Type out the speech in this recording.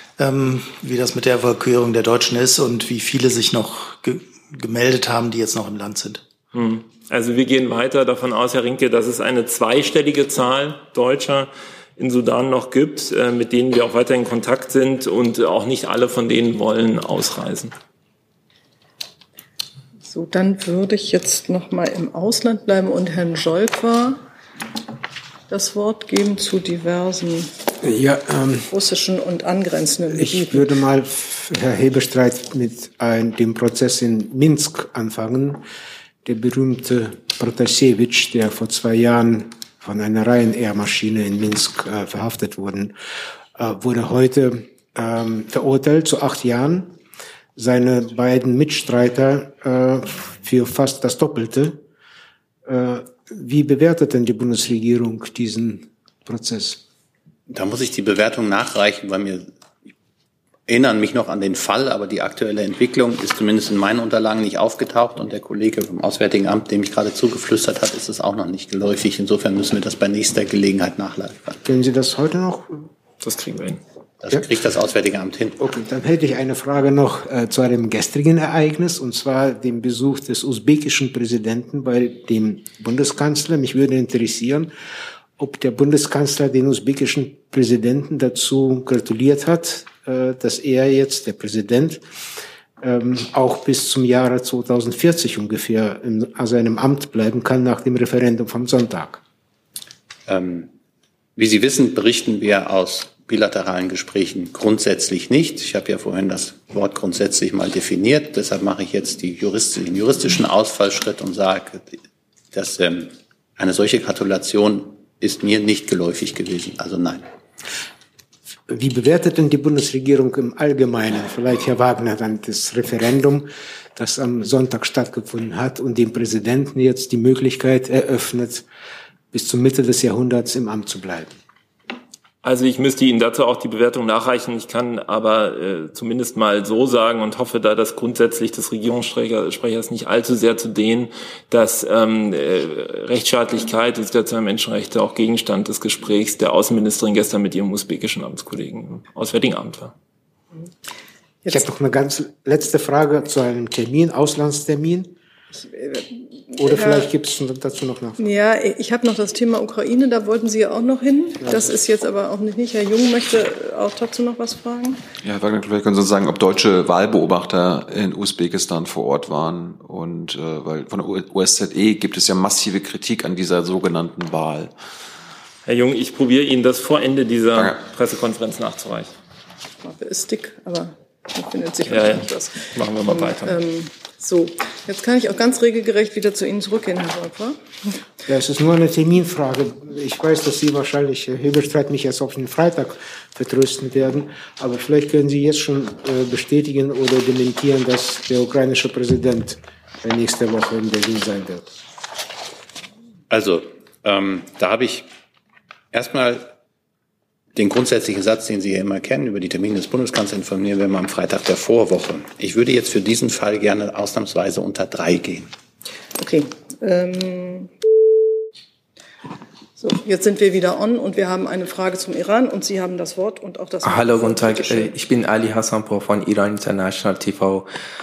ähm, wie das mit der Evakuierung der Deutschen ist und wie viele sich noch ge gemeldet haben, die jetzt noch im Land sind. Hm. Also wir gehen weiter davon aus, Herr Rinke, dass es eine zweistellige Zahl Deutscher in Sudan noch gibt, äh, mit denen wir auch weiter in Kontakt sind und auch nicht alle von denen wollen ausreisen. So, dann würde ich jetzt noch mal im Ausland bleiben und Herrn Jolkwa das Wort geben zu diversen ja, ähm, russischen und angrenzenden Gebieten. Ich würde mal, Herr Hebestreit, mit ein, dem Prozess in Minsk anfangen. Der berühmte Protasevich, der vor zwei Jahren von einer Ryanair-Maschine in Minsk äh, verhaftet wurde, äh, wurde heute ähm, verurteilt zu acht Jahren. Seine beiden Mitstreiter äh, für fast das Doppelte. Äh, wie bewertet denn die Bundesregierung diesen Prozess? Da muss ich die Bewertung nachreichen, weil mir erinnern mich noch an den Fall, aber die aktuelle Entwicklung ist zumindest in meinen Unterlagen nicht aufgetaucht und der Kollege vom Auswärtigen Amt, dem ich gerade zugeflüstert hat, ist es auch noch nicht geläufig. Insofern müssen wir das bei nächster Gelegenheit nachliefern. Können Sie das heute noch? Das kriegen wir hin. Das ja. kriegt das Auswärtige Amt hin. Okay, dann hätte ich eine Frage noch äh, zu einem gestrigen Ereignis, und zwar dem Besuch des usbekischen Präsidenten bei dem Bundeskanzler. Mich würde interessieren, ob der Bundeskanzler den usbekischen Präsidenten dazu gratuliert hat, dass er jetzt, der Präsident, ähm, auch bis zum Jahre 2040 ungefähr in seinem Amt bleiben kann nach dem Referendum vom Sonntag. Ähm, wie Sie wissen, berichten wir aus bilateralen Gesprächen grundsätzlich nicht. Ich habe ja vorhin das Wort grundsätzlich mal definiert. Deshalb mache ich jetzt die Juristi den juristischen Ausfallschritt und sage, dass ähm, eine solche Gratulation ist mir nicht geläufig gewesen. Also nein. Wie bewertet denn die Bundesregierung im Allgemeinen, vielleicht Herr Wagner, dann das Referendum, das am Sonntag stattgefunden hat und dem Präsidenten jetzt die Möglichkeit eröffnet, bis zur Mitte des Jahrhunderts im Amt zu bleiben? Also ich müsste Ihnen dazu auch die Bewertung nachreichen. Ich kann aber äh, zumindest mal so sagen und hoffe da, dass grundsätzlich des Regierungssprechers nicht allzu sehr zu dehnen, dass ähm, äh, Rechtsstaatlichkeit, die Situation der Menschenrechte auch Gegenstand des Gesprächs der Außenministerin gestern mit ihrem usbekischen Amtskollegen im Auswärtigen Amt war. Ich habe noch eine ganz letzte Frage zu einem Termin, Auslandstermin. Äh, oder ja, vielleicht gibt es dazu noch nach. Ja, ich habe noch das Thema Ukraine, da wollten Sie ja auch noch hin. Das ist jetzt aber auch nicht. Herr Jung möchte auch dazu noch was fragen. Ja, Herr Wagner, vielleicht können Sie sagen, ob deutsche Wahlbeobachter in Usbekistan vor Ort waren. Und äh, weil von der OSZE gibt es ja massive Kritik an dieser sogenannten Wahl. Herr Jung, ich probiere Ihnen das vor Ende dieser Danke. Pressekonferenz nachzureichen. Die Mappe ist dick, aber da findet sich ja, ja. was. Machen wir mal weiter. Ähm, so, jetzt kann ich auch ganz regelgerecht wieder zu Ihnen zurückgehen, Herr Wolfer. Ja, es ist nur eine Terminfrage. Ich weiß, dass Sie wahrscheinlich, Herr Heberstreit, mich erst auf den Freitag vertrösten werden, aber vielleicht können Sie jetzt schon äh, bestätigen oder dementieren, dass der ukrainische Präsident nächste Woche in Berlin sein wird. Also, ähm, da habe ich erstmal den grundsätzlichen Satz, den Sie ja immer kennen, über die Termine des Bundeskanzlers informieren wir mal am Freitag der Vorwoche. Ich würde jetzt für diesen Fall gerne ausnahmsweise unter drei gehen. Okay. Ähm so, jetzt sind wir wieder on und wir haben eine Frage zum Iran und Sie haben das Wort und auch das Wort. Hallo, guten Tag. Äh, ich bin Ali Hassanpour von Iran International TV.